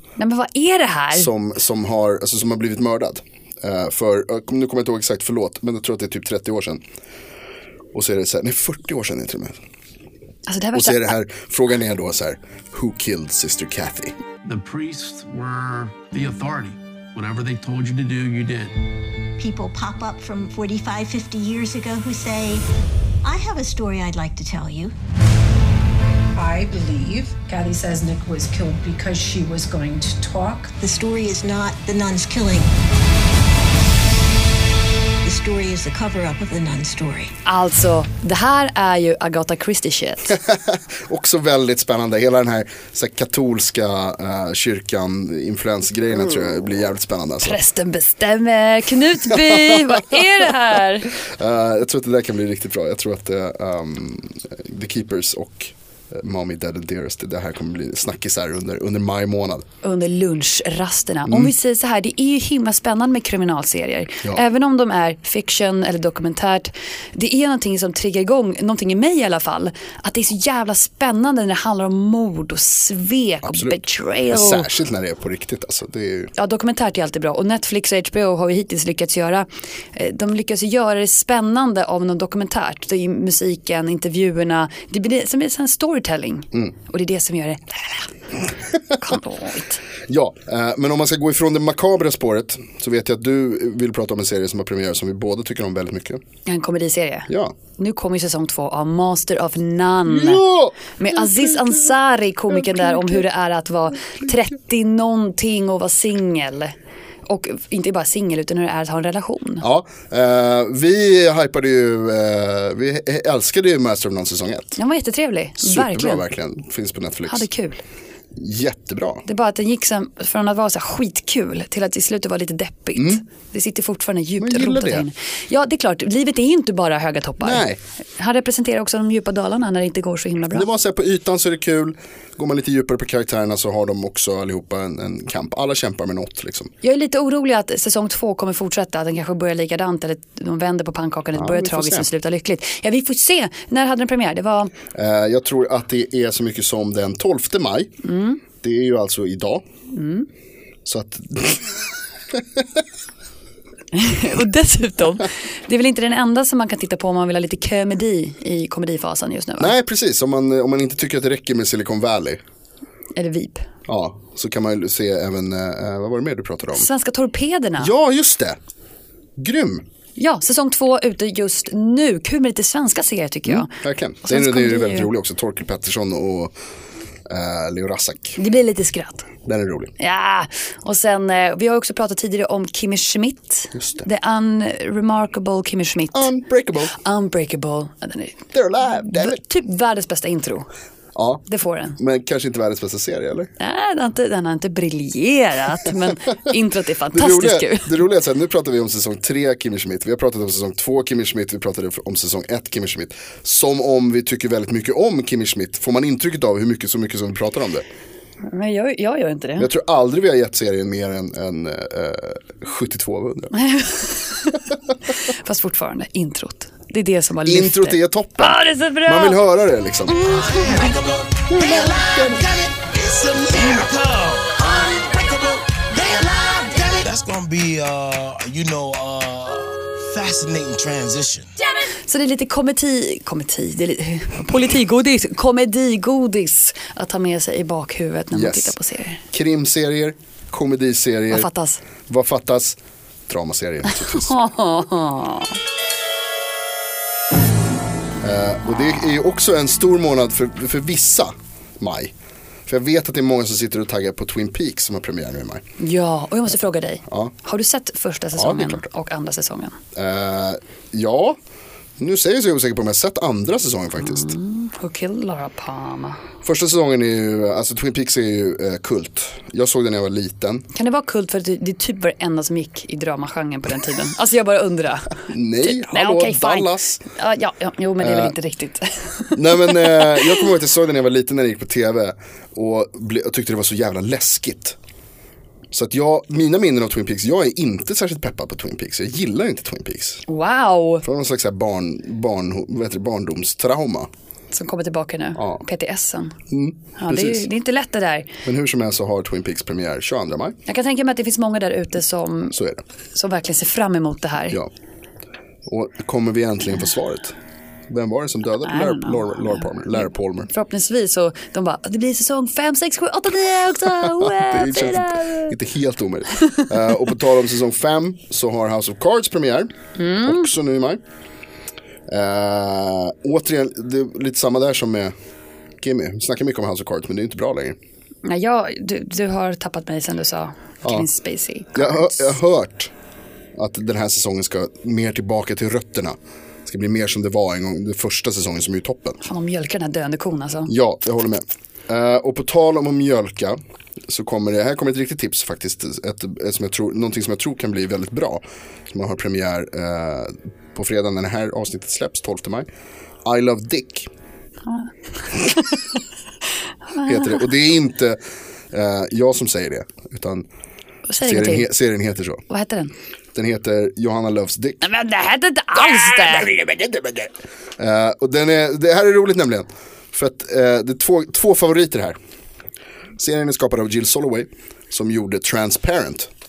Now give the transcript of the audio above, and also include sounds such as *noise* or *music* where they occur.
Nej, men vad är det här? som, som, har, alltså, som har blivit mördad. Eh, för, jag kom- nu kommer jag inte ihåg exakt, förlåt, men jag tror att det är typ 30 år sedan. Och så är det så här, nej 40 år sedan är det till och med. Alltså, det här Och så är värsta- det här, frågan är då så här, who killed sister Kathy? The priests were the authority. Whatever they told you to do, you did. people pop up from 45, 50 years ago who say, I have a story I'd like to tell you. I believe Kathy Sesnick was killed because she was going to talk. The story is not the nun's killing. The story is the cover up of the nun story. Alltså, det här är ju Agatha Christie *laughs* shit. Också väldigt spännande, hela den här, så här katolska eh, kyrkan, influensgrejen tror jag blir jävligt spännande. Alltså. Prästen bestämmer, Knutby, vad är det här? Eh, jag tror att det där kan bli riktigt bra, jag tror att eh, um, The Keepers och eh, Mommy Dead and Dearest, det här kommer bli snackisar under, under maj månad. under lunchrasterna. Om vi säger så här, det är ju himla spännande med kriminalserier. Ja. Även om de är fiction eller dokumentärt. Det är någonting som triggar igång, någonting i mig i alla fall. Att det är så jävla spännande när det handlar om mord och svek och Men betrayal. Särskilt när det är på riktigt alltså. Det är ju... Ja, dokumentärt är alltid bra och Netflix och HBO har ju hittills lyckats göra, eh, de lyckas ju göra det spännande av något dokumentärt. Det är ju musiken, intervjuerna, det *laughs* blir det som är en storytelling. Och det är det som gör det Can't wait. Ja, eh, men om man ska gå ifrån det makabra spåret så vet jag att du vill prata om en serie som har premiär som vi båda tycker om väldigt mycket. En komediserie. Ja. Nu kommer ju säsong två av Master of None. Ja! Med Aziz Ansari, komikern där, om hur det är att vara 30 någonting och vara singel. Och inte bara singel, utan hur det är att ha en relation. Ja, eh, vi hypade ju, eh, vi älskade ju Master of None säsong 1. Den var jättetrevlig, Superbra verkligen. verkligen, finns på Netflix. Hade kul. Jättebra. Det är bara att den gick sen, från att vara så här skitkul till att i slutet var lite deppigt. Det sitter fortfarande Mm. Men djupt jag gillar rotat det. in. Ja, det är klart, livet är inte bara höga toppar. Nej. Han representerar också de djupa dalarna när det inte går så himla bra. Det var så här, på ytan så är det kul, går man lite djupare på karaktärerna så har de också allihopa en, en kamp. Alla kämpar med något liksom. Jag är lite orolig att säsong två kommer fortsätta, att den kanske börjar likadant eller att de vänder på pannkakan, att det börjar vi får tragiskt se. och slutar lyckligt. Ja, vi får se. När hade den premiär? Det *laughs* var, Eh, jag tror att det är så mycket som den 12 maj. Mm. Det är ju alltså idag. Så att, och dessutom, det är väl inte den enda som man kan titta på om man vill ha lite komedi i komedifasen just nu? Va? nej precis, om man, eh, om man inte tycker att det räcker med Silicon Valley. Eller VIP. Ja, så kan man ju se även, eh, vad var det mer du pratade om? Svenska Torpederna. Ja, just det. Grym. Ja, säsong två ute just nu. Kul med lite svenska serier tycker jag. Verkligen. Och Det sen är, så det är kommer ju det väldigt ju- rolig också. Torkel Pettersson och eh, Leo Rassak. Det blir lite skratt. Den är rolig. Ja, och sen eh, vi har också pratat tidigare om Kimmy Schmidt. Just det. The unremarkable Kimmy Schmidt. Unbreakable. Unbreakable. Ja, den är They're alive, damn it. typ världens bästa intro. Ja, Det får den. men kanske inte världens bästa serie eller? Nej, den har inte, den har inte briljerat, *laughs* men introt är Det fantastiskt roliga, kul. det roliga är att nu pratar vi om säsong 3 Kimmy Schmidt, vi har pratat om säsong 2 Kimmy Schmidt, vi pratade om säsong 1 Kimmy Schmidt. Som om vi tycker väldigt mycket om Kimmy Schmidt, får man intrycket av hur mycket, så mycket som vi pratar om det. Men jag, jag gör inte det. Jag tror aldrig vi har gett serien mer än, än eh, 72 av 100. *laughs* Fast fortfarande, introt. Det är det som har lyft Introt är toppen, Ja, det är så bra! man vill höra det liksom. That's gonna be, uh, you know, uh, fascinating transition. Så det är lite komedi, komedi, det är lite, politigodis, komedigodis att ha med sig i bakhuvudet när man Yes. tittar på serier. Krimserier, komediserier. Vad fattas? *laughs* Vad fattas? Dramaserier naturligtvis. Eh, och det är ju också en stor månad för, för vissa, maj. För jag vet att det är många som sitter och taggar på Twin Peaks som har premiär nu i maj. Ja, och jag måste fråga dig. Ja. Har du sett första det är säsongen klart. och andra säsongen? Eh, ja, nu säger jag så jag är osäker på om jag har sett andra säsongen faktiskt. Who killed Laura Palmer? Första säsongen är ju, alltså Twin Peaks är ju eh, kult. Jag såg den när jag var liten. Kan det vara kult för att det, det typ var det enda som gick i dramagenren på den tiden? Alltså jag bara undrar. Nej, Typ, hallå, okej, fine. Dallas. Eh. Ja, ja, ja, jo men det är väl inte riktigt. *laughs* Nej men eh, jag kommer ihåg att jag såg den när jag var liten när den gick på tv och ble, jag tyckte det var så jävla läskigt. Så att jag, mina minnen av Twin Peaks, jag är inte särskilt peppad på Twin Peaks, jag gillar inte Twin Peaks. Wow, Från någon slags så här barn, barn, vad heter det, barndomstrauma. som kommer tillbaka nu. Ja. Mm, PTSen. ja, det, är, precis. ju- det är inte lätt det där. Men hur som helst så har Twin Peaks premiär 22 maj, Jag kan tänka mig att det finns många där ute som, så är det. som verkligen ser fram emot det här. Ja. Och kommer vi äntligen få svaret? Vem var det som dödade I don't Lar- know. Lar- Lar Palmer? Lar Palmer. Förhoppningsvis så de bara, det blir säsong 5, 6, 7, 8, 9 också. Wow, *laughs* Det känns inte, inte helt omöjligt. Eh, och på tal om säsong 5 så har House of Cards premiär. Också nu i maj. Eh, återigen, det är lite samma där som med Kimmy. Vi snackar mycket om House of Cards men det är inte bra längre. Nej, jag, du, du har tappat mig sen du sa Kevin Spacey. Jag har jag har hört att den här säsongen ska mer tillbaka till rötterna. Det ska bli mer som det var en gång, den första säsongen som är ju toppen. Fan, de mjölkar den här döende kon alltså. Ja, jag håller med. Eh, och på tal om att mjölka så kommer det, här kommer ett riktigt tips faktiskt, ett, ett som jag tror, någonting som jag tror kan bli väldigt bra. Som har premiär eh, på fredag när det här avsnittet släpps, 12 maj. I Love Dick. heter det. Och det är inte eh, jag som säger det, utan Säg serien, ingenting. he, serien heter så. Vad heter den? Den heter Johanna Loves Dick. Nej, men det hette inte alls det. Eh, och den är, det här är roligt nämligen. För att eh, det är två, två favoriter här. Serien är skapad av Jill Soloway som gjorde Transparent.